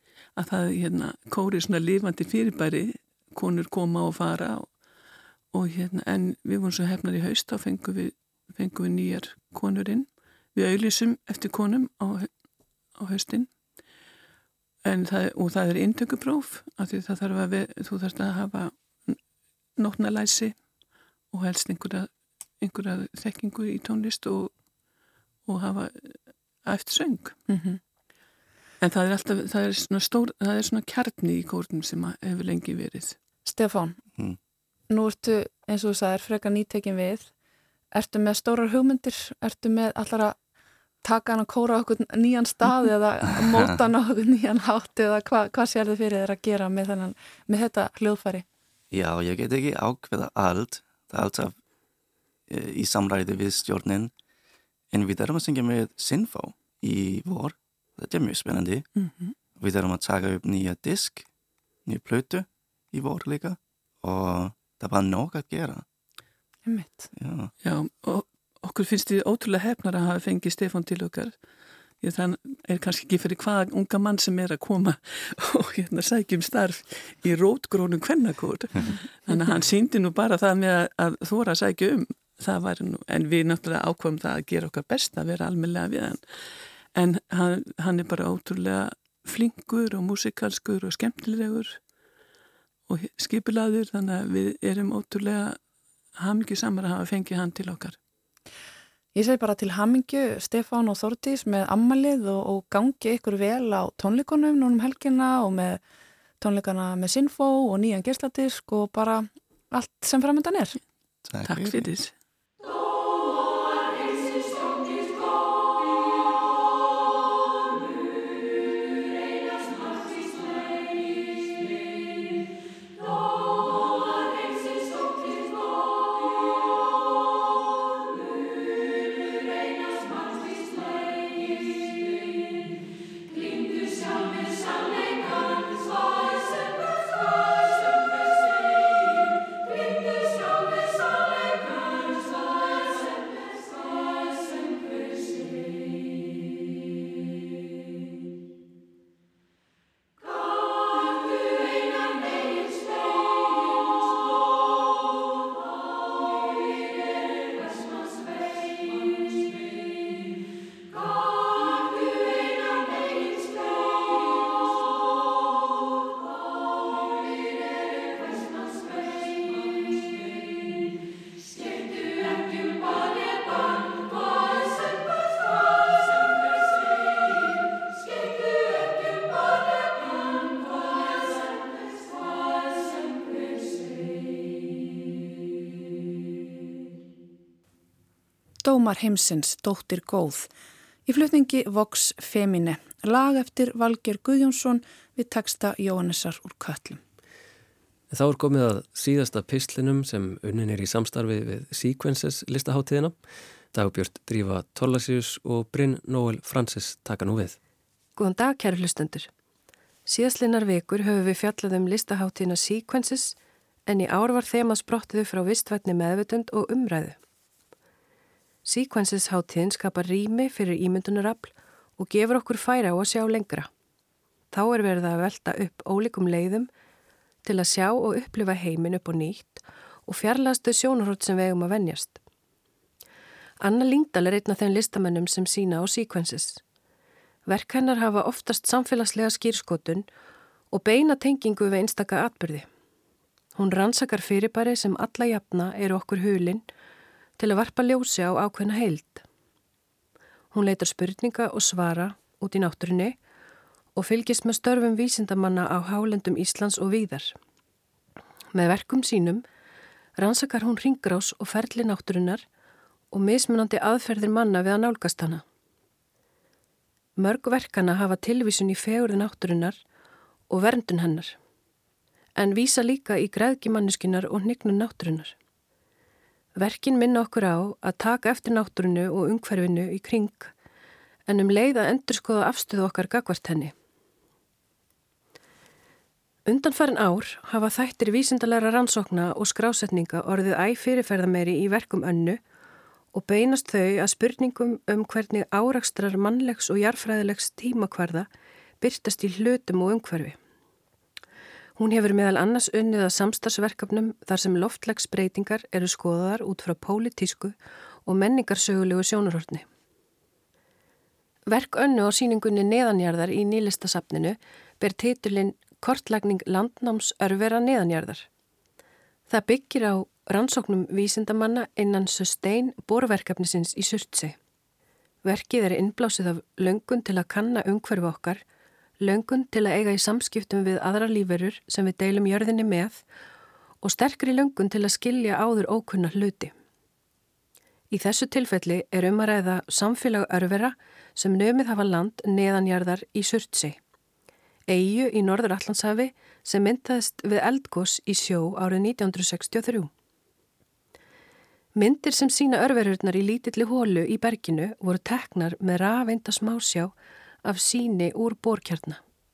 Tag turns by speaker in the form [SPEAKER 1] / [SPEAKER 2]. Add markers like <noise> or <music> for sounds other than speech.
[SPEAKER 1] að það hérna kóri svona lifandi fyrirbæri, konur koma og fara og, og hérna, en við vorum svo hefnar í haust, þá fengum við, fengum við nýjar konur inn. Við auðlýsum eftir konum á, á haustin en það, og það er inntökupróf af því það þarf að við, þú þarfst að hafa nótnalæsi og helst einhverja, einhverja þekkingu í tónlist og, og hafa eftir söng.
[SPEAKER 2] Mm -hmm.
[SPEAKER 1] En það er alltaf, það er svona stór, það er svona kjarni í kórnum sem hefur lengi verið.
[SPEAKER 2] Stefán,
[SPEAKER 3] Mm.
[SPEAKER 2] nú ertu, eins og þú sagðir, freka nýtekin við. Ertu með stórar hugmyndir? Ertu með allar að taka hann að kóra okkur nýjan stað <laughs> eða móta hann okkur nýjan hátt eða hva, hvað sér þið fyrir þér að gera með, þennan, með þetta hljóðfæri?
[SPEAKER 3] Já, ég get ekki ákveða allt. Það er alltaf eh, í samræði við stjórnin. En við erum að syngja með Sinfó í vor. Þetta er mjög spennandi.
[SPEAKER 1] Mm -hmm.
[SPEAKER 3] Við erum að taka upp nýja disk, nýja plötu í vor líka. Og það bara nóg að gera. Já,
[SPEAKER 1] Já, og okkur finnst þið ótrúlega hefnar að hafa fengið Stefán til okkar. Ég, þann er kannski ekki fyrir hvaða unga mann sem er að koma <laughs> og hérna sækjum starf í rótgrónum kvennakór. <laughs> Þannig að hann síndi nú bara það með að, að þóra að sækja um. Það var nú, en við náttúrulega ákvæmum það að gera okkar best að vera almenlega við hann. En hann, hann er bara ótrúlega flinkur og músikalskur og skemmtilegur og skipilaður þannig að við erum ótrúlega hamingi samar að hafa fengið hann til okkar.
[SPEAKER 2] Ég segi bara til hamingju Stefán og Þórdís með ammalið og, og gangi ykkur vel á tónleikunum núnum helgina og með tónleikana með Sinfó og nýjan gersladisk og bara allt sem framöndan er.
[SPEAKER 1] Takk fyrir.
[SPEAKER 2] Dómar heimsins, dóttir góð. Í flutningi Vox Femine, lag eftir Valger Guðjónsson við texta Jóhannesar úr Köllum.
[SPEAKER 4] Þá er komið að síðasta pislinum sem unnin er í samstarfi við Sequences listaháttíðina. Dagbjörn Drífa Tollasius og Brynn Nóel Francis taka nú við.
[SPEAKER 5] Góðan dag, kæru hlustendur. Síðastlinnar vikur höfum við fjallað um listaháttíðina Sequences en í ár var þema sprottiðu frá vistvætni meðvutund og umræðu. Sequences háttíðin skapar rými fyrir ímyndunarafl og gefur okkur færa á að sjá lengra. Þá er verið að velta upp ólíkum leiðum til að sjá og upplifa heimin upp og nýtt og fjarlastu sjónarhótt sem vegum að venjast. Anna Lingdal er einn af þeim listamennum sem sína á Sequences. Verk hennar hafa oftast samfélagslega skýrskotun og beina tengingu við einstaka atbyrði. Hún rannsakar fyrirbæri sem alla jafna eru okkur hulinn til að varpa ljósi á ákveðna heild. Hún leitar spurninga og svara út í náttúrunni og fylgist með störfum vísindamanna á hálendum Íslands og víðar. Með verkum sínum rannsakar hún ringrás og ferli náttúrunar og mismunandi aðferðir manna við að nálgast hana. Mörg verkana hafa tilvísun í fegurði náttúrunar og verndun hennar, en vísa líka í græðgimanniskunar og hnygnun náttúrunar. Verkin minna okkur á að taka eftir náttúrunu og umhverfinu í kring, en um leið að endur skoða afstöðu okkar gagvart henni. Undanfærin ár hafa þættir vísindalega rannsókna og skrásetninga orðið æg fyrirferðameiri í verkum önnu og beinast þau að spurningum um hvernig árakstrar mannlegs og jarfræðilegs tímakvarða byrtast í hlutum og umhverfi. Hún hefur meðal annars unnið að samstagsverkefnum þar sem loftlegsbreytingar eru skoðaðar út frá pólitísku og menningarsögulegu sjónarhortni. Verk önnu á síningunni neðanjarðar í nýlistasafninu ber titulinn kortlagning landnáms örvera neðanjarðar. Það byggir á rannsóknum vísindamanna innan sustain borverkefnisins í Surtsi. Verkið er innblásið af löngun til að kanna umhverfu okkar, löngun til að eiga í samskiptum við aðra líferur sem við deilum jörðinni með og sterkri löngun til að skilja áður ókunna hluti. Í þessu tilfelli er um að ræða samfélag örvera sem nömið hafa land neðanjarðar í Surtsi eigu í Norður Allandshafi sem myndaðist við eldgós í sjó árið 1963. Myndir sem sína örverurnar í lítilli hólu í berginu voru teknar með rafeinda smásjá af síni úr borkjarna.